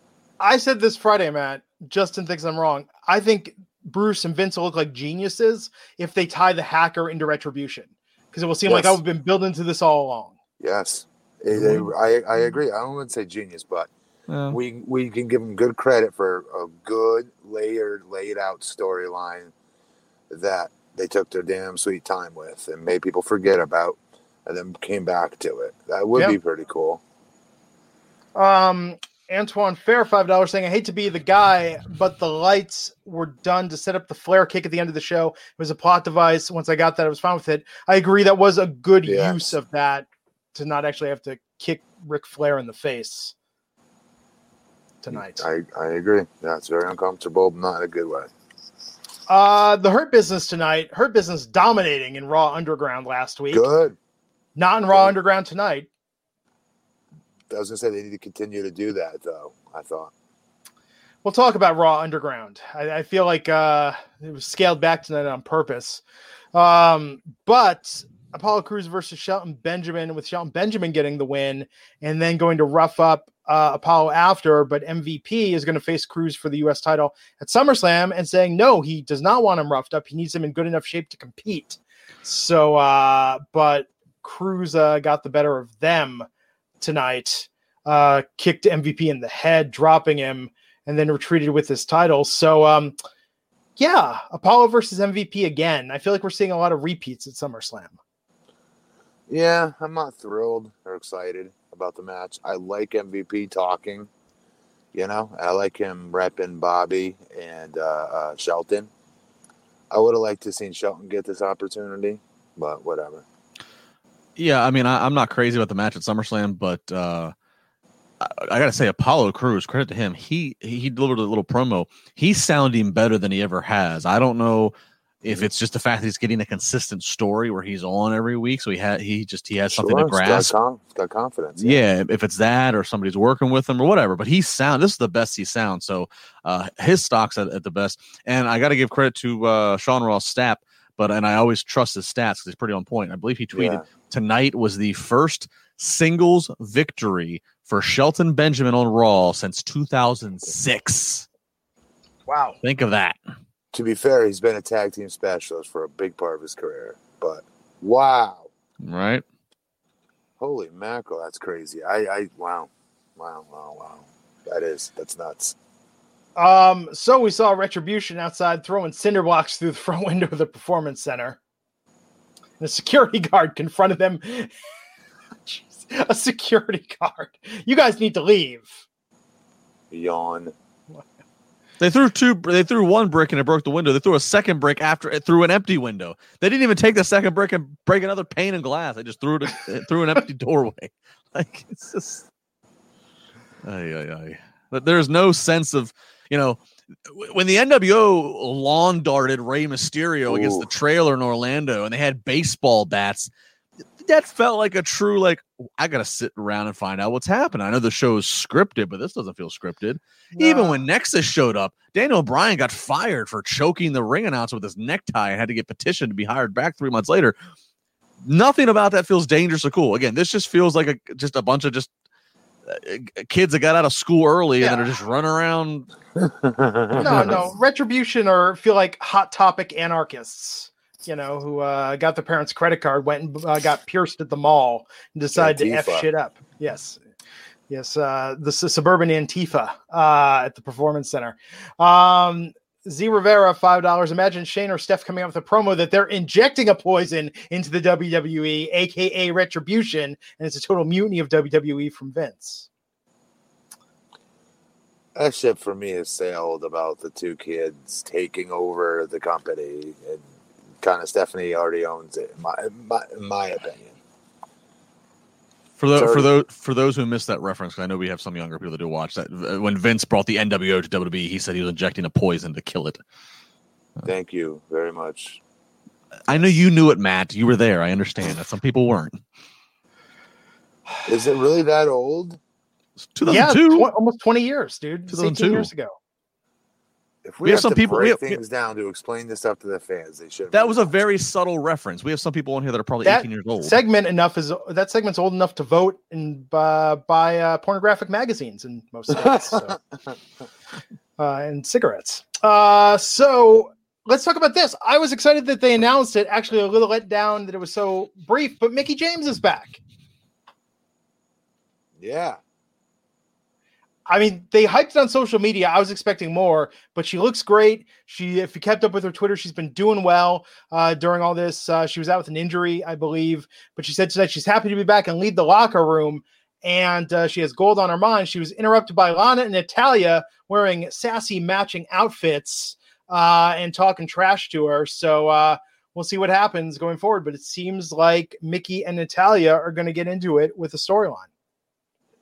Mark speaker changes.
Speaker 1: I said this Friday, Matt. Justin thinks I'm wrong. I think Bruce and Vince will look like geniuses if they tie the hacker into retribution. Because it will seem like I've been building to this all along.
Speaker 2: Yes, It- it- I, I agree. I wouldn't say genius, but
Speaker 3: Yeah.
Speaker 2: we we can give them good credit for a good layered, laid out storyline that they took their damn sweet time with and made people forget about, and then came back to it. That would
Speaker 1: Yeah.
Speaker 2: be pretty cool.
Speaker 1: Um, Antoine Fair, five dollars, saying, "I hate to be the guy, but the lights were done to set up the flare kick at the end of the show. It was a plot device. Once I got that, I was fine with it. I agree. That was a good
Speaker 2: Yes.
Speaker 1: use of that to not actually have to kick Ric Flair in the face tonight.
Speaker 2: I, I agree. That's very uncomfortable, but not in a good way.
Speaker 1: Uh, the Hurt Business tonight. Hurt Business dominating in Raw Underground last week.
Speaker 2: Good.
Speaker 1: Not in Raw
Speaker 2: Good.
Speaker 1: Underground tonight.
Speaker 2: I was gonna say they need to continue to do that, though. I thought.
Speaker 1: We'll talk about Raw Underground. I, I feel like uh, it was scaled back tonight on purpose. Um, but Apollo Crews versus Shelton Benjamin, with Shelton Benjamin getting the win and then going to rough up uh, Apollo after. But MVP is going to face Crews for the U.S. title at SummerSlam and saying no, he does not want him roughed up. He needs him in good enough shape to compete. So, uh, but Crews uh, got the better of them tonight, uh, kicked MVP in the head, dropping him, and then retreated with his title. So, um, yeah, Apollo versus MVP again. I feel like we're seeing a lot of repeats at SummerSlam.
Speaker 2: Yeah, I'm not thrilled or excited about the match. I like MVP talking. You know, I like him repping Bobby and uh, uh, Shelton. I would have liked to seen Shelton get this opportunity, but whatever.
Speaker 3: Yeah, I mean, I, am not crazy about the match at SummerSlam, but uh, I, I got to say, Apollo Crews, credit to him, he he delivered a little promo. He's sounding better than he ever has. I don't know if it's just the fact that he's getting a consistent story where he's on every week, so he had he just he has something to grasp.
Speaker 2: Got, com- got confidence.
Speaker 3: Yeah. yeah. if it's that or somebody's working with him or whatever, but he sound this is the best he sounds. So uh, his stocks at, at, the best, and I got to give credit to uh, Sean Ross Sapp, but and I always trust his stats because he's pretty on point. I believe he tweeted yeah. tonight was the first singles victory for Shelton Benjamin on Raw since 2006.
Speaker 1: Wow,
Speaker 3: think of that
Speaker 2: to be fair, he's been a tag team specialist for a big part of his career. But wow,
Speaker 3: right?
Speaker 2: Holy mackerel, that's crazy. I, I wow, wow, wow, wow. That is that's nuts.
Speaker 1: Um, so we saw Retribution outside throwing cinder blocks through the front window of the performance center. And a security guard confronted them. a security guard. You guys need to leave.
Speaker 2: Yawn.
Speaker 3: They threw two. They threw one brick and it broke the window. They threw a second brick after it through an empty window. They didn't even take the second brick and break another pane and glass. They just threw it through an empty doorway. Like it's just, ay, ay, ay. But there's no sense of you know when the NWO lawn darted Rey Mysterio Ooh. against the trailer in Orlando and they had baseball bats that felt like a true like I gotta sit around and find out what's happening. I know the show is scripted, but this doesn't feel scripted. No. Even when Nexus showed up, Daniel Bryan got fired for choking the ring announcer with his necktie and had to get petitioned to be hired back three months later. Nothing about that feels dangerous or cool. Again, this just feels like a just a bunch of just kids that got out of school early yeah. and they're just running around.
Speaker 1: no, no, retribution or feel like hot topic anarchists you know, who uh, got the parents' credit card, went and uh, got pierced at the mall, and decided Antifa. to f shit up. Yes, yes, uh, the suburban Antifa uh, at the Performance Center. Um, Z Rivera, five dollars. Imagine Shane or Steph coming up with a promo that they're injecting a poison into the WWE, aka Retribution, and it's a total mutiny of WWE from Vince.
Speaker 2: That shit for me is sailed about the two kids taking over the company and kind of Stephanie already owns it. In my, in my, in my opinion.
Speaker 3: For, the, for those for those who missed that reference, because I know we have some younger people that do watch that. When Vince brought the NWO to WWE, he said he was injecting a poison to kill it.
Speaker 2: Thank you very much.
Speaker 3: I know you knew it, Matt. You were there. I understand that some people weren't.
Speaker 2: Is it really that old?
Speaker 1: 2002, yeah, tw- almost 20 years, dude. 2002 years ago.
Speaker 2: If we, we have, have, some people break we have, things down to explain this stuff to the fans, they should.
Speaker 3: That was a very subtle reference. We have some people on here that are probably that 18 years old.
Speaker 1: Segment enough is that segment's old enough to vote and uh, buy uh, pornographic magazines in most states, so. uh, and cigarettes. Uh, so let's talk about this. I was excited that they announced it. Actually, a little let down that it was so brief, but Mickie James is back.
Speaker 2: Yeah,
Speaker 1: I mean, they hyped it on social media. I was expecting more, but she looks great. She, if you kept up with her Twitter, she's been doing well uh, during all this. Uh, she was out with an injury, I believe, but she said tonight she's happy to be back and lead the locker room. And uh, she has gold on her mind. She was interrupted by Lana and Natalya wearing sassy matching outfits uh, and talking trash to her. So uh, we'll see what happens going forward. But it seems like Mickie and Natalya are going to get into it with a storyline.